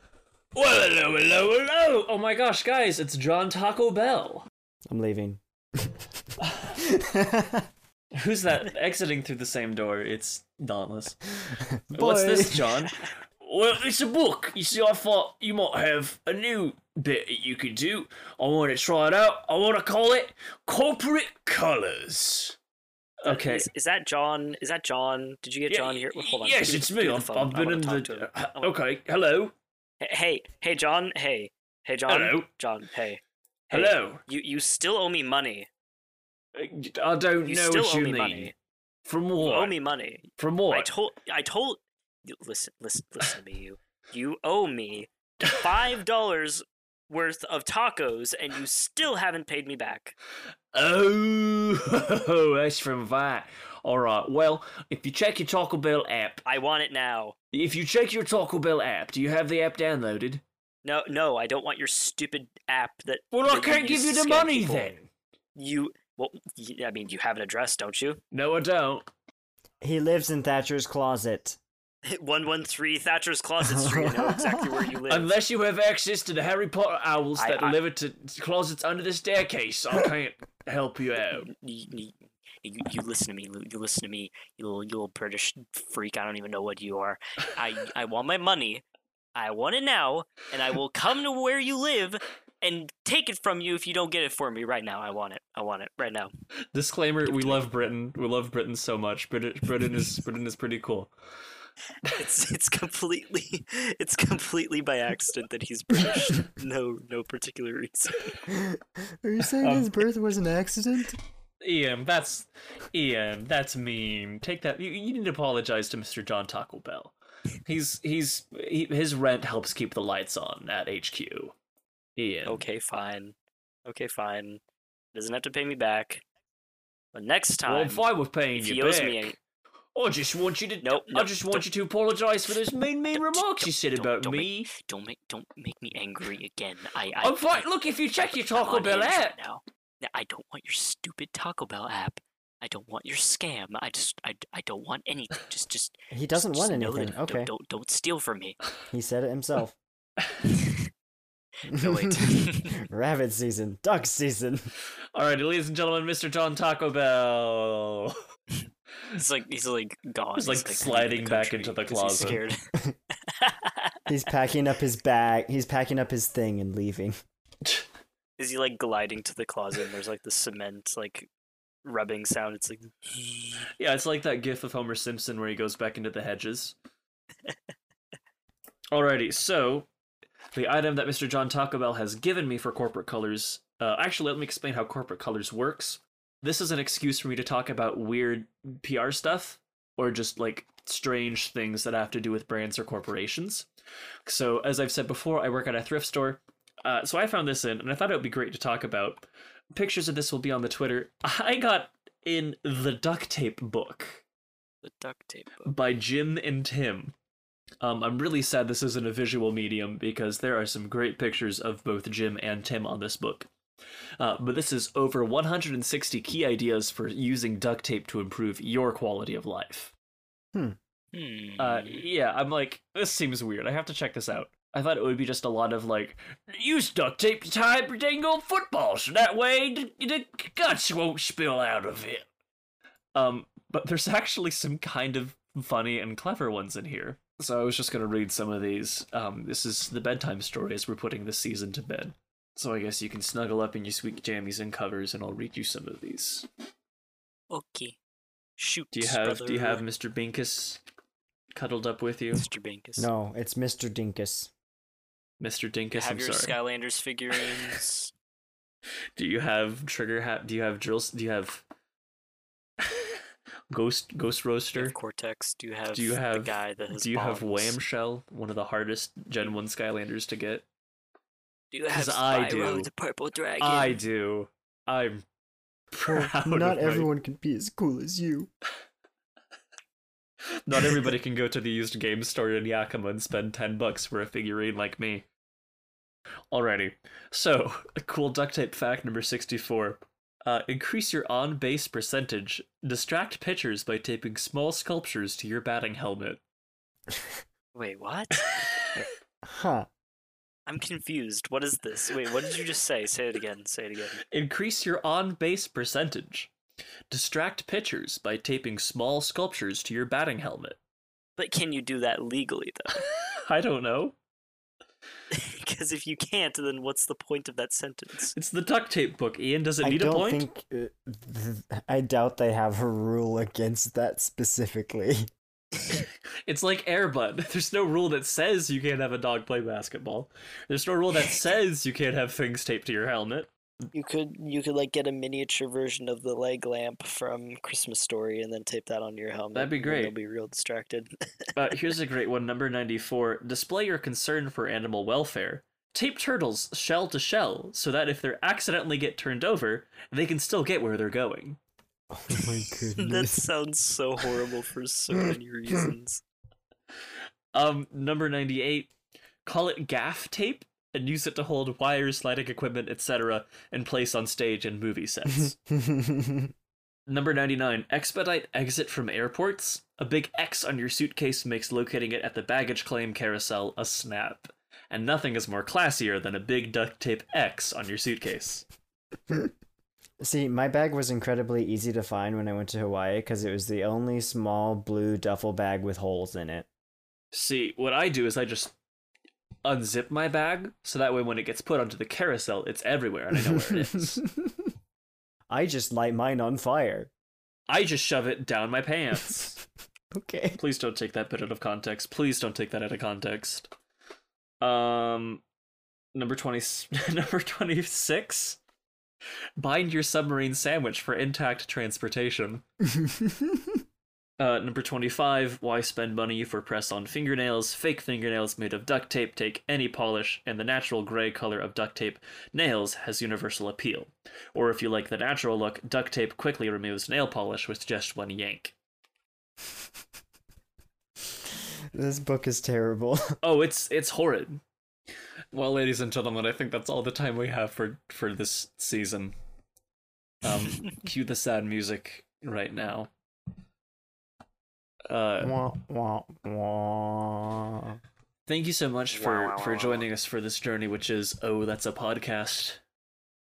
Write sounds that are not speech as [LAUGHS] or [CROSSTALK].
Whoa, hello, hello, hello! Oh my gosh, guys, it's John Taco Bell. I'm leaving. Who's [LAUGHS] that exiting through the same door? It's Dauntless. What's this, John? Well, it's a book. You see, I thought you might have a new bit that you could do. I want to try it out. I want to call it Corporate Colors. Okay. Uh, Is, is that John? Is that John? Did you get Yeah, John here? Well, Hold on. Yes, Give me- it's give me. the I've, phone. I've I been wanna in talk the. uh, to him. I [LAUGHS] wanna- okay, hello. Hey, hey, John. Hey, hey, John. Hello. John. Hey. Hey, Hello. You you still owe me money. I don't You know still what owe you me mean. money. From You what? owe me money. From I what? told I told you- listen listen listen to me you. You owe me [LAUGHS] five dollars worth of tacos and you still haven't paid me back. oh, [LAUGHS] that's from that. All right. Well, if you check your Taco Bell app, I want it now. if you check your Taco Bell app, do you have the app downloaded? No no, I don't want your stupid app that Well, I that you can't give use you to the scam money people. then. You well y- I mean you have an address, don't you? [LAUGHS] No, I don't. He lives in Thatcher's closet. One one three Thatcher's Closet Street. I know exactly where [LAUGHS] you live. Unless you have access to the Harry Potter owls I- that I- deliver to closets under the staircase, I can't help you out. you, you, you, you listen to me, Lou, you listen to me, you little, you little British freak. I don't even know what you are. I, I want my money. I want it now, and I will come to where you live and take it from you if you don't get it for me right now. I want it. I want it right now. [LAUGHS] Disclaimer: We love Britain. We love Britain so much. Britain, Britain is Britain is pretty cool. It's [LAUGHS] it's completely it's completely by accident that he's British. No no particular reason. Are you [LAUGHS] saying Um, his birth was an accident? Ian, that's Ian, that's mean. Take that. You, you need to apologize to Mr. John Taco Bell. He's he's he, his rent helps keep the lights on at HQ. Ian, Okay, fine. Okay, fine. Doesn't have to pay me back. But next time well, if I were paying if you he back, owes me any- I just want you to. Nope, I nope, just want you to apologize for those mean, mean Don't- remarks you said don't- about don't me. make- don't make don't make me angry again. I I, I'm fine. Look, if you check your I'm Taco on Bell edge right app, now. No, I don't want your stupid Taco Bell app. I don't want your scam. I just I, I don't want anything. Just just He [SIGHS] doesn't just want know that anything. don't- Okay. Don't, don't steal [LAUGHS] from me. He said it himself. [LAUGHS] [LAUGHS] No wait. [LAUGHS] Rabbit season, duck season. alrighty, ladies and gentlemen, Mr. John Taco Bell. [LAUGHS] it's like he's like gone. He's, like, leaving the sliding back country into the 'cause he's closet. [LAUGHS] scared. [LAUGHS] He's packing up his bag. He's packing up his thing and leaving. Is he like gliding to the closet and there's like the cement like rubbing sound? [SIGHS] It's like Yeah, it's like that gif of Homer Simpson where he goes back into the hedges. Alrighty, so the item that Mr. John Taco Bell has given me for corporate colors. Uh, actually, let me explain how corporate colors works. This is an excuse for me to talk about weird PR stuff or just like strange things that have to do with brands or corporations. So, as I've said before, I work at a thrift store. Uh, so I found this in, and I thought it would be great to talk about. Pictures of this will be on the Twitter. [LAUGHS] I got in the duct tape book the duct tape. book. by Jim and Tim. Um, I'm really sad this isn't a visual medium because there are some great pictures of both Jim and Tim on this book. Uh, but this is over 160 key ideas for using duct tape to improve your quality of life. Hmm. Uh, yeah, I'm like, this seems weird. I have to check this out. I thought it would be just a lot of like, use duct tape to tie up your dang old football, so that way the, the guts won't spill out of it. Um, but there's actually some kind of funny and clever ones in here. So I was just gonna read some of these. Um, this is the bedtime story as we're putting this season to bed. So I guess you can snuggle up in your sweet jammies and covers, and I'll read you some of these. Okay. Shoot. Do you have Do you have brother. Mr. Binkus cuddled up with you, Mr. Binkus? No, it's Mr. [LAUGHS] Dinkus. Mr. You Dinkus? have I'm your sorry. Skylanders [LAUGHS] figurines. Do you have trigger hat? Do you have drills? Do you [LAUGHS] have ghost ghost do you roaster? have Cortex. Do you have? Do you the have- guy that has? Do you have bombs? Whamshell? One of the hardest Gen One Skylanders to get. Do you have 'Cause I Spyro do. the Purple Dragon? I do. I'm proud. of Not my- everyone can be as cool as you. Not everybody can go to the used game store in Yakima and spend ten bucks for a figurine like me. Alrighty. So, [LAUGHS] a cool duct tape fact number sixty-four. Uh, increase your on-base percentage. Distract pitchers by taping small sculptures to your batting helmet. Wait, what? Huh. I'm confused. What is this? Wait, what did you just say? Say it again. Say it again. Increase your on base percentage. Distract pitchers by taping small sculptures to your batting helmet. [LAUGHS] But can you do that legally though? [LAUGHS] I don't know. Because if you can't, then what's the point of that sentence? It's the duct tape book, Ian. Does it I need a don't point? think. uh, th- I doubt they have a rule against that specifically. [LAUGHS] It's like Airbud. [LAUGHS] There's no rule that says you can't have a dog play basketball. There's no rule that says you can't have things taped to your helmet. You could you could like get a miniature version of the leg lamp from Christmas Story and then tape that on your helmet. That'd be and then great. They'll be real distracted. [LAUGHS] Uh, here's a great one, number 94. Display your concern for animal welfare. Tape turtles shell to shell so that if they are accidentally get turned over, they can still get where they're going. Oh [LAUGHS] my that goodness. sounds so horrible for so [LAUGHS] many reasons. Um, number 98. Call it gaff tape and use it to hold wires, lighting equipment, etc., and place on stage and movie sets. Number 99, expedite exit from airports. A big X on your suitcase makes locating it at the baggage claim carousel a snap. And nothing is more classier than a big duct tape X on your suitcase. [LAUGHS] See, my bag was incredibly easy to find when I went to Hawaii because it was the only small blue duffel bag with holes in it. See, what I do is I just unzip my bag so that way when it gets put onto the carousel, it's everywhere and I know where it is. [LAUGHS] I just light mine on fire. I just shove it down my pants. [LAUGHS] Okay. Please don't take that bit out of context. Please don't take that out of context. Um, number twenty, [LAUGHS] number twenty-six. Bind your submarine sandwich for intact transportation. Uh, number twenty-five. Why spend money for press-on fingernails? Fake fingernails made of duct tape take any polish, and the natural gray color of duct tape nails has universal appeal. Or if you like the natural look, duct tape quickly removes nail polish with just one yank. this book is terrible. Oh, it's it's horrid. Well, ladies and gentlemen, I think that's all the time we have for for this season. [LAUGHS] Um, cue the sad music right now. Uh, wah, wah, wah. thank you so much Wow, for wow, for wow, joining us for this journey, which is oh, that's a podcast,